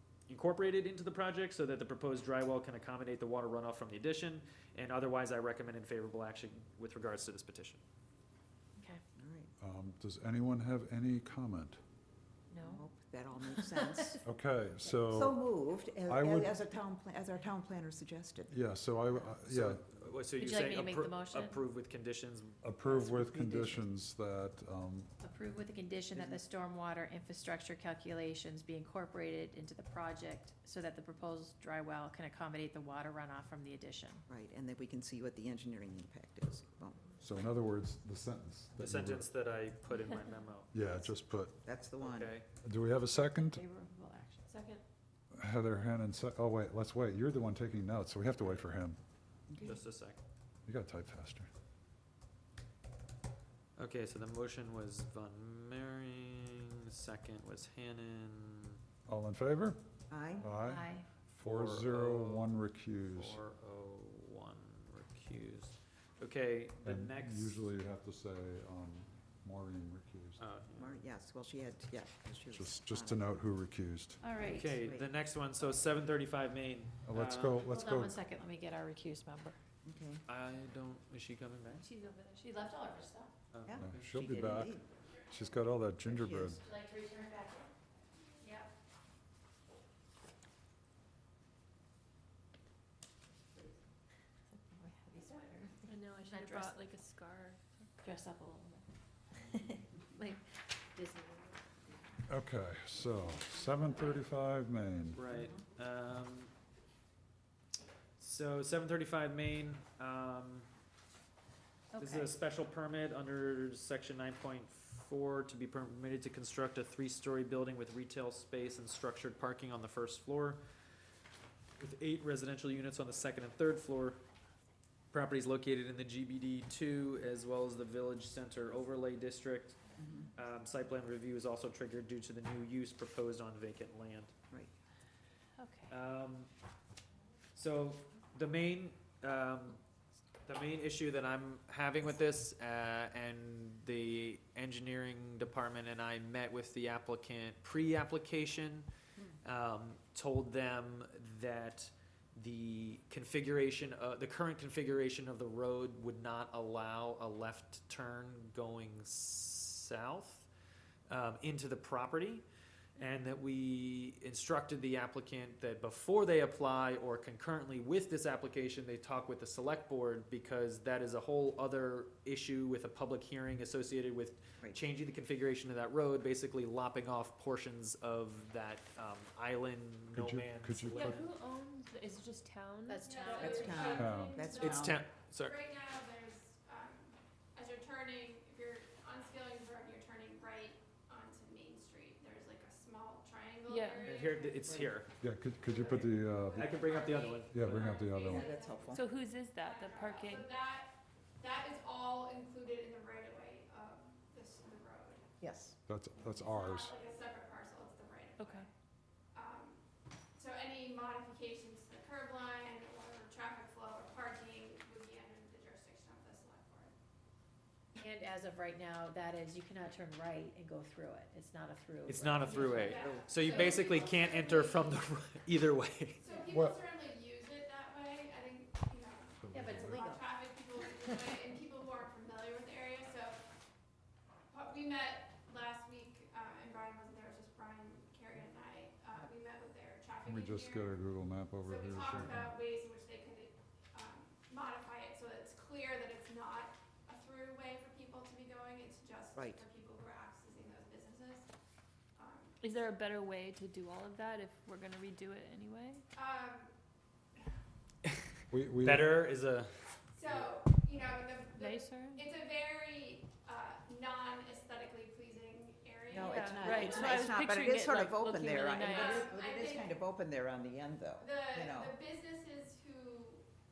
incorporated into the project so that the proposed dry well can accommodate the water runoff from the addition, and otherwise I recommend in favorable action with regards to this petition. Okay, Um, Does anyone have any comment? no, Nope, That all makes sense. Okay, So so, moved, as, I would- as a town, pla- as our town planner suggested. yeah, so I, I- yeah, Wha- So you're you like me saying to make the appro- motion? approve with conditions, approve with Conditions. conditions that, um, approve with the condition that the stormwater infrastructure calculations be incorporated into the project so that the proposed dry well can accommodate the water runoff from the addition. Right, and then we can see what the engineering impact is. Boom, so in other words, the sentence. the that you were- sentence that I put in my memo, Yeah, just put, that's the one. okay? do we have a second? Favorable action. Second. Heather Hannon, se- oh, wait, let's wait. You're the one taking notes, so we have to wait for him. Just a sec. You gotta type faster. Okay, so the motion was Von Mering, the second was Hannon, All in favor? Aye, Aye. Aye. Four zero, one recused. four oh one recused. Okay, the And next. Usually you have to say, um, Maureen recused, Oh, yeah. Mar- yes, well, she had, yeah. 'cause she was just, just to on it. note who recused. All right. Okay, the next one, so seven thirty-five Main. Uh, Let's Uh, go, let's Hold on go, one second, let me get our recused member. Okay. I don't, is she coming back? She's over there, she left all of her stuff. Oh, Yeah. okay. No, she'll She be did back. indeed. She's got all that There she is. gingerbread. Would you like to return back in? Yep. I know, I should Not have dress- brought like a scarf. Dress up a little bit. Like Disney. Okay, so seven thirty-five Main. Right, um, so seven thirty-five Main, um, this is a Okay, special permit under section nine point four to be permitted to construct a three-story building with retail space and structured parking on the first floor with eight residential units on the second and third floor. Property is located in the GBD two as well as the Village Center Overlay District. Mhm, Um, site plan review is also triggered due to the new use proposed on vacant land. Right. okay. Um, so the main, um, the main issue that I'm having with this, uh, and the engineering department and I met with the applicant pre-application. Um, told them that the configuration, uh, the current configuration of the road would not allow a left turn going south, um, into the property and that we instructed the applicant that before they apply or concurrently with this application, they talk with the select board because that is a whole other issue with a public hearing associated with Right. changing the configuration of that road, basically lopping off portions of that, um, island, no Could you- could man's you land. put- Yeah, who owns, the- is it just town? That's town. That's town. Town. That's It's town. town, sorry, Right now, there's, um, as you're turning, if you're on Skilling's Road, you're turning right onto Main Street, there's like a small triangle Yeah. area. here, it's here, Yeah, could, could you put the, uh, I can bring up the other one. yeah, bring out the other Yeah, one. that's helpful. So whose is that, the parking? So that, that is all included in the right of way of this, the road. Yes. That's, that's It's not ours. like a separate parcel, it's the right of way. Okay, Um, so any modifications to the curb line or traffic flow or parking would be under the jurisdiction of the select board. And as of right now, that is, you cannot turn right and go through it, it's not a through. It's not a throughway, Yeah. so you basically can't enter from the, either way. So people Well- certainly use it that way, I think, you know, Yeah, but it's illegal. lot of traffic, people in the way, and people who aren't familiar with the area, so. But we met last week, uh, and Brian wasn't there, it was just Brian, Carrie and I, uh, we met with their traffic Let me just get engineer. our Google map So over we here. talked so- about ways in which they could, um, modify it so that it's clear that it's not a through way for people to be going, it's just for Right. people who are accessing those businesses. Um, is there a better way to do all of that if we're gonna redo it anyway? Um, We, we, Better is a. so, you know, the, the Nicer? It's a very uh, non aesthetically pleasing area. Um, No, it's Yeah, not, right, it's so not, I it's was not, but it picturing is it, sort like, of open looking there, really I- but it nice. is- but I it is think- kind of open there on the end, though, The, you know. the business